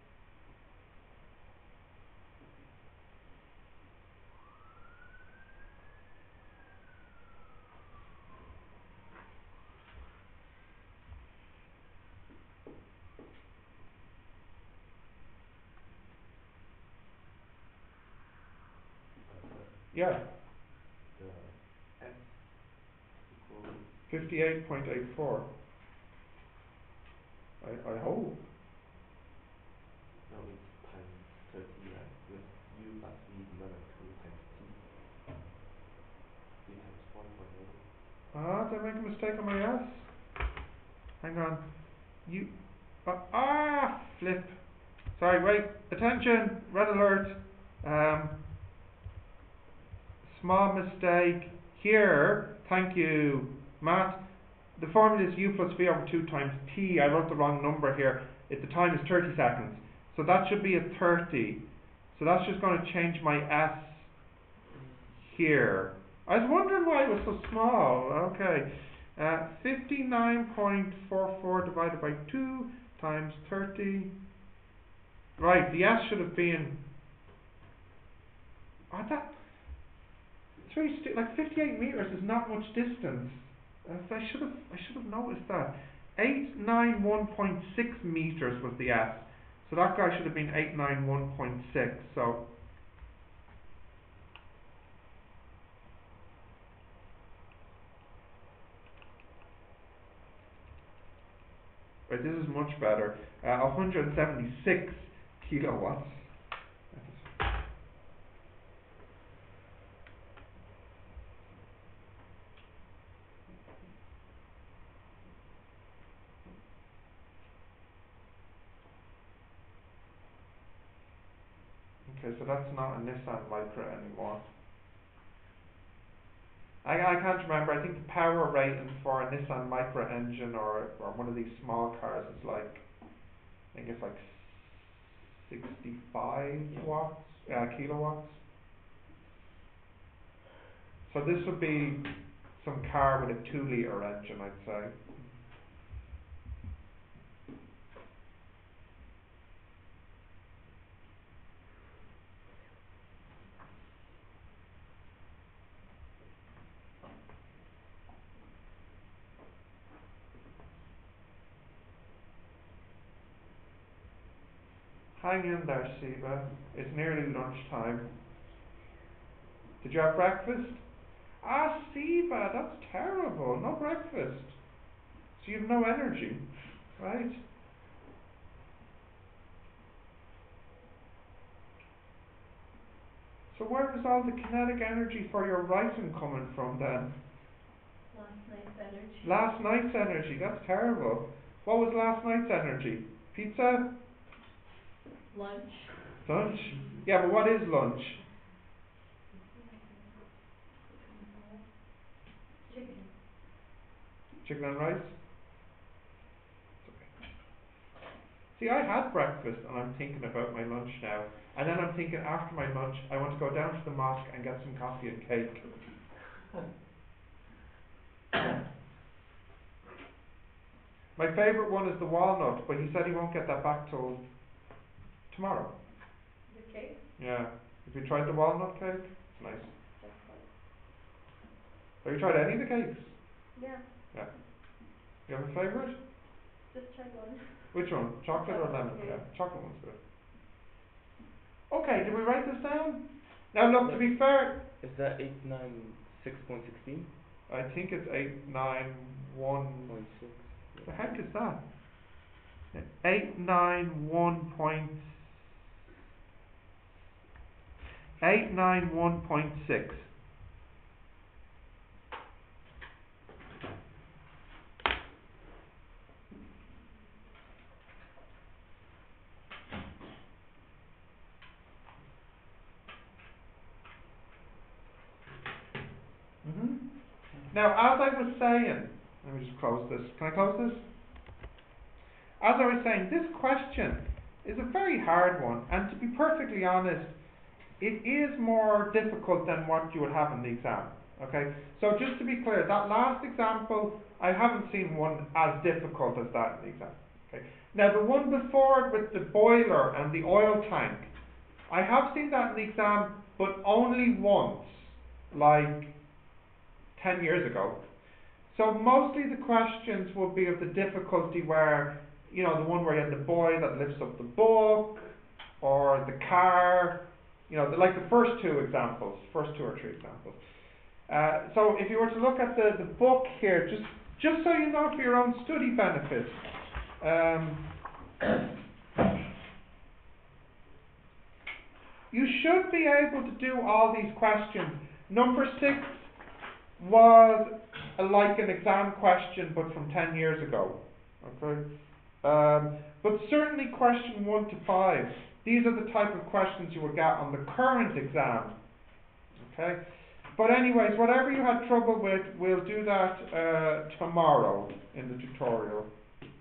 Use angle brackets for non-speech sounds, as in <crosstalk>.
Yeah, The S equals fifty-eight point eight four. I, I hope. No, it's times thirty, right? With U plus V divided by two times T. T times one point eight. Ah, did I make a mistake on my S? Hang on. You, uh, ah, flip. Sorry, wait, attention, red alert. Um, small mistake here. Thank you, Matt. The formula is U plus V over 2 times T. I wrote the wrong number here. It, the time is 30 seconds. So that should be a 30. So that's just going to change my S here. I was wondering why it was so small. Okay. Uh, 59.44 divided by 2 times 30. Right, the S should have been. Oh, that. Very stu- like 58 meters is not much distance. Uh, I should have I should have noticed that. 891.6 meters was the S. So that guy should have been 891.6. So Right, this is much better. Uh, 176 kilowatts. That is- Okay, so that's not a Anymore. I, I can't remember, I think the power rating for a Nissan Micra engine or, or one of these small cars is like, I think it's like sixty-five Yeah. watts, uh, kilowatts. So this would be some car with a two litre engine, I'd say. Hang in there, Siba. It's nearly lunchtime. Did you have breakfast? Ah, Siba, that's terrible. No breakfast. So you have no energy, right? So where was all the kinetic energy for your writing coming from then? Last night's energy. Last night's energy, that's terrible. What was last night's energy? Pizza? Lunch. Lunch? Yeah, but what is lunch? Chicken. Chicken and rice? See, I had breakfast and I'm thinking about my lunch now. And then I'm thinking after my lunch, I want to go down to the mosque and get some coffee and cake. <coughs> my favourite one is the walnut, but he said he won't get that back till tomorrow. The cake? Yeah. Have you tried the walnut cake? It's nice. Have you tried any of the cakes? Yeah. Yeah. You have a favourite? Just try one. Which one? Chocolate or lemon? Yeah. yeah. Chocolate one's good. Okay, did we write this down? Now look, to be fair... Is that 896.16? I think it's eight nine one point six. The heck is that? Eight nine one point six. 891.6. Mm-hmm. Now, as I was saying, let me just close this. Can I close this? As I was saying, this question is a very hard one, and to be perfectly honest, it is more difficult than what you would have in the exam. Okay, so just to be clear, that last example, I haven't seen one as difficult as that in the exam. Okay, now the one before it with the boiler and the oil tank, I have seen that in the exam, but only once, like 10 years ago. So mostly the questions will be of the difficulty where, you know, the one where you had the boy that lifts up the book, or the car, you know, the, like the first two examples, first two or three examples. Uh, so if you were to look at the, the book here, just, just so you know for your own study benefit, um, <coughs> you should be able to do all these questions. Number six was a, like an exam question, but from 10 years ago. Okay? Um, but certainly question 1 to 5, these are the type of questions you will get on the current exam. Okay? But anyways, whatever you had trouble with, we'll do that uh, tomorrow in the tutorial.